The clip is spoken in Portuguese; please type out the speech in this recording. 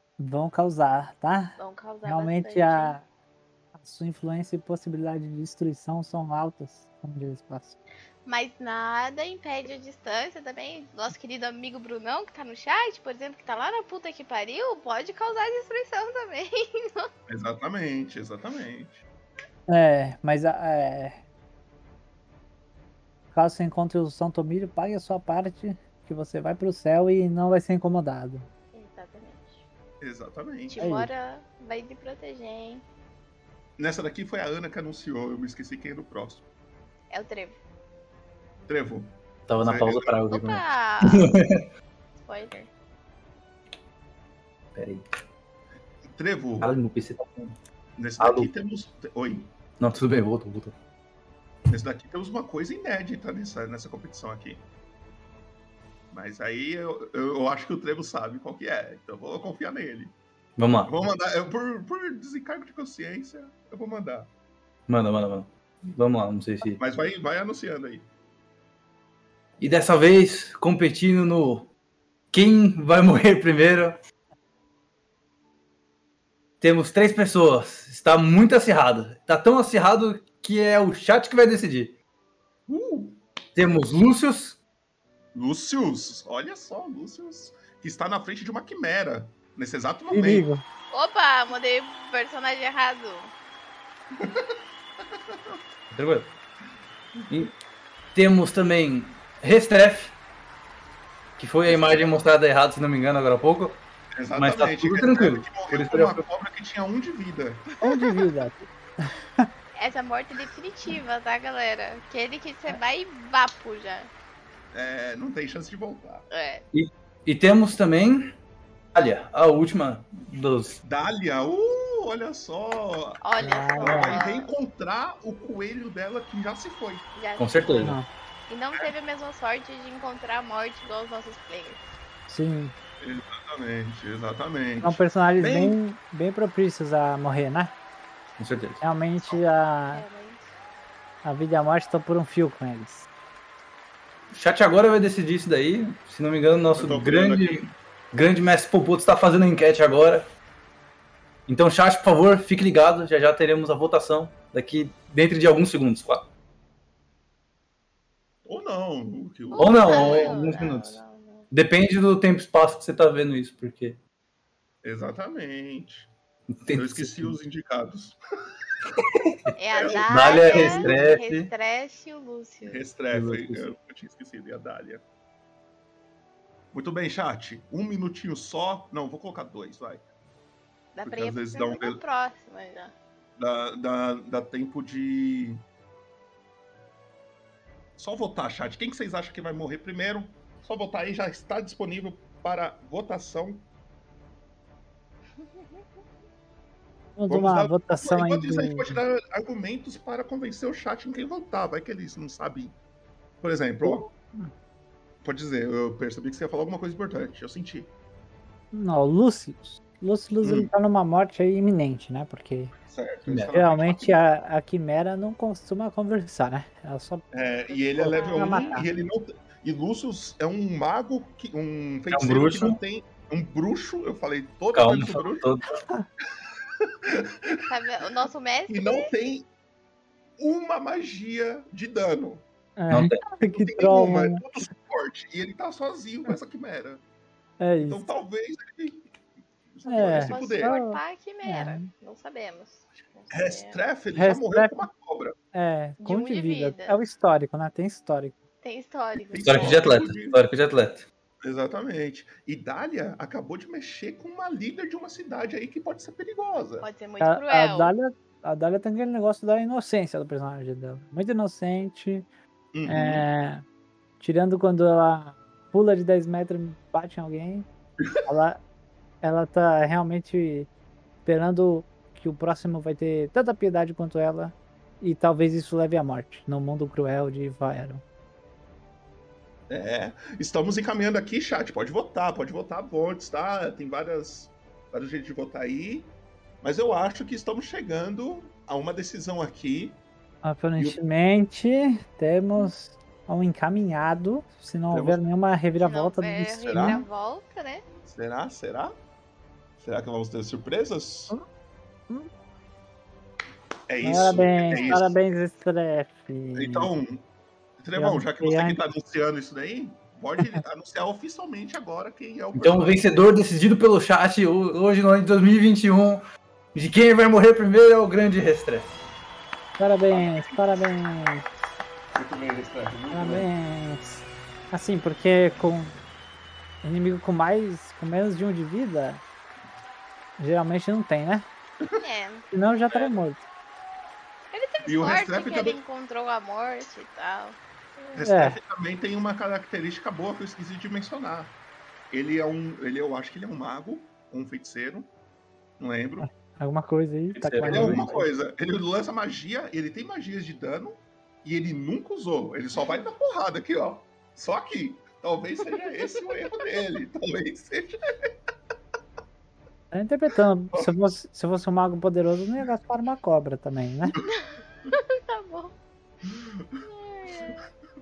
vão causar, Ah, tá? Vão causar Realmente bastante. a, a sua influência e possibilidade de destruição são altas, como diz o espaço. Mas nada impede a distância também. Nosso querido amigo Brunão, que tá no chat, por exemplo, que tá lá na puta que pariu, pode causar destruição também. Exatamente, exatamente. É, mas a- é... caso você encontre o Santo Tomírio, pague a sua parte, que você vai pro céu e não vai ser incomodado. Exatamente. É Exatamente. Aí. Timora vai te proteger, hein? Nessa daqui foi a Ana que anunciou, eu me esqueci quem é do próximo. É o trevo. Trevo. Tava na pausa pra ouvir. né? Opa! Spoiler. Peraí. Trevo, Caralho, meu PC tá com- nesse alô. daqui temos. Oi. Não, tudo bem, voltou, voltou. Nesse daqui temos uma coisa inédita nessa, nessa competição aqui. Mas aí eu, eu, eu acho que o Trevo sabe qual que é. Então eu vou confiar nele. Vamos Eu lá. vou mandar, eu, por, por desencargo de consciência, eu vou mandar. Manda, manda, manda. Vamos lá, não sei se. Mas vai, vai anunciando aí. E dessa vez, competindo no quem vai morrer primeiro. Temos três pessoas. Está muito acirrado. Está tão acirrado que é o chat que vai decidir. Uh! Temos Lúcio, Lúcius, olha só, Lúcius, que está na frente de uma quimera nesse exato momento. Perigo. Opa, mandei personagem errado. Tranquilo. E temos também Restref, que foi a imagem mostrada errado, se não me engano, agora há pouco. Mas tá tudo que- tranquilo. Que Por morreu isso com que eu- uma cobra que tinha um de vida. Um de vida. Essa morte é definitiva, tá, galera? Aquele que você vai e vapo já. É, não tem chance de voltar. É. E temos também. Olha, a última dos. Dália, uh, olha só. Olha Ela vai só. reencontrar o coelho dela que já se foi. Já- Com certeza. Não. E não teve a mesma sorte de encontrar a morte igual os nossos players. Sim. Exatamente, exatamente. São personagens Bem- bem, bem propícios a morrer, né? Com certeza. Realmente a, É, mas- a vida e a morte estão por um fio com eles. O chat agora vai decidir isso daí. Se não me engano, nosso Eu tô grande, grande mestre Popoto está fazendo a enquete agora. Então, chat, por favor, fique ligado. Já já teremos a votação daqui dentro de alguns segundos. Claro. Ou não. o que- Ou não, ou não, alguns não, minutos. não, não. Depende do tempo e espaço que você está vendo isso, porque. Exatamente. tem- Eu esqueci os indicados. É a Dália, Dália, Restrefe. Restrefe e o Lúcio. Restrefa, Eu esqueci. eu, eu tinha esquecido, e a Dália. Muito bem, chat. Um minutinho só. Não, vou colocar dois, vai. Dá pra Porque ir às vezes dá um pensando na belo- próxima né? já. Dá, dá, dá tempo de. Só votar, chat. Quem que vocês acham que vai morrer primeiro? Só votar aí, já está disponível para votação. Vamos Vamos uma dar- votação aí Enquanto isso, a gente do... pode dar argumentos para convencer o chat em quem votar. Vai que eles não sabem. Por exemplo, ó, pode dizer, eu percebi que você ia falar alguma coisa importante. Eu senti. Não, o Lúcius. Lúcius, Hum. ele tá numa morte aí iminente, né? Porque Certo. eles falaram realmente a, a Quimera não costuma conversar, né? Ela só É, e ele é level Pra 1 matar. e ele não. E Lúcius é um mago, que, um feiticeiro que bruxo. não tem. Um bruxo, eu falei todo Calma, mundo bruxo, todo- Sabe, o nosso mestre e não tem uma magia de dano. Não tem. É, que Não tem trauma. nenhuma, é né? tudo suporte. E ele tá sozinho com essa quimera. É Então isso. talvez ele. É. se pode puder. suportar a quimera. Não sabemos. Não né? sabemos. Restref, ele já Restref- morreu com uma cobra. É, De um conte de vida. vida. É o histórico, né? Tem histórico. Tem histórico. né? Histórico de atleta. Histórico de atleta. Exatamente. E Dália acabou de mexer com uma líder de uma cidade aí que pode ser perigosa. Pode ser muito A, a, cruel. Dália, a Dália tem aquele negócio da inocência do personagem dela. Muito inocente. Uhum. é, tirando quando ela pula de 10 metros e bate em alguém. ela, ela tá realmente esperando que o próximo vai ter tanta piedade quanto ela. E talvez isso leve à morte, no mundo cruel de Vaero. É, estamos encaminhando aqui, chat. Pode votar, pode votar votes, tá? Tem várias, vários jeitos de votar aí. Mas eu acho que estamos chegando a uma decisão aqui. Aparentemente, temos um encaminhado, se não Temos- houver nenhuma Se não reviravolta do houver destino. Será? reviravolta, né? Será? Será? Será que vamos ter surpresas? Hum. É isso. Parabéns, é isso. parabéns, Strefe. Então, Trevão, já que você que Obrigado. está anunciando isso daí, pode anunciar oficialmente agora quem é o Então, o personagem. vencedor decidido pelo chat ho- hoje no ano de 2021. De quem vai morrer primeiro é o grande Restref. Parabéns, parabéns, Muito bem, Restrepo, muito bem. parabéns. Assim, porque com inimigo com mais, com menos de um de vida, geralmente não tem, né? É. Senão já estaria morto. E o sorte Restrepo que também ele encontrou a morte e tal. Restrefe também tem uma característica boa que eu esqueci de mencionar. Ele é um. Ele, eu acho que ele é um mago, ou um feiticeiro. Não lembro. Alguma coisa aí, tá Ele é Ele é alguma quase. coisa. Ele lança magia, ele tem magias de dano e ele nunca usou. Ele só vai dar porrada aqui, ó. Só aqui. Talvez seja esse o erro dele. Talvez seja. Tá interpretando. Se eu, fosse, se eu fosse um mago poderoso, eu não ia gastar uma cobra também, né? Tá bom.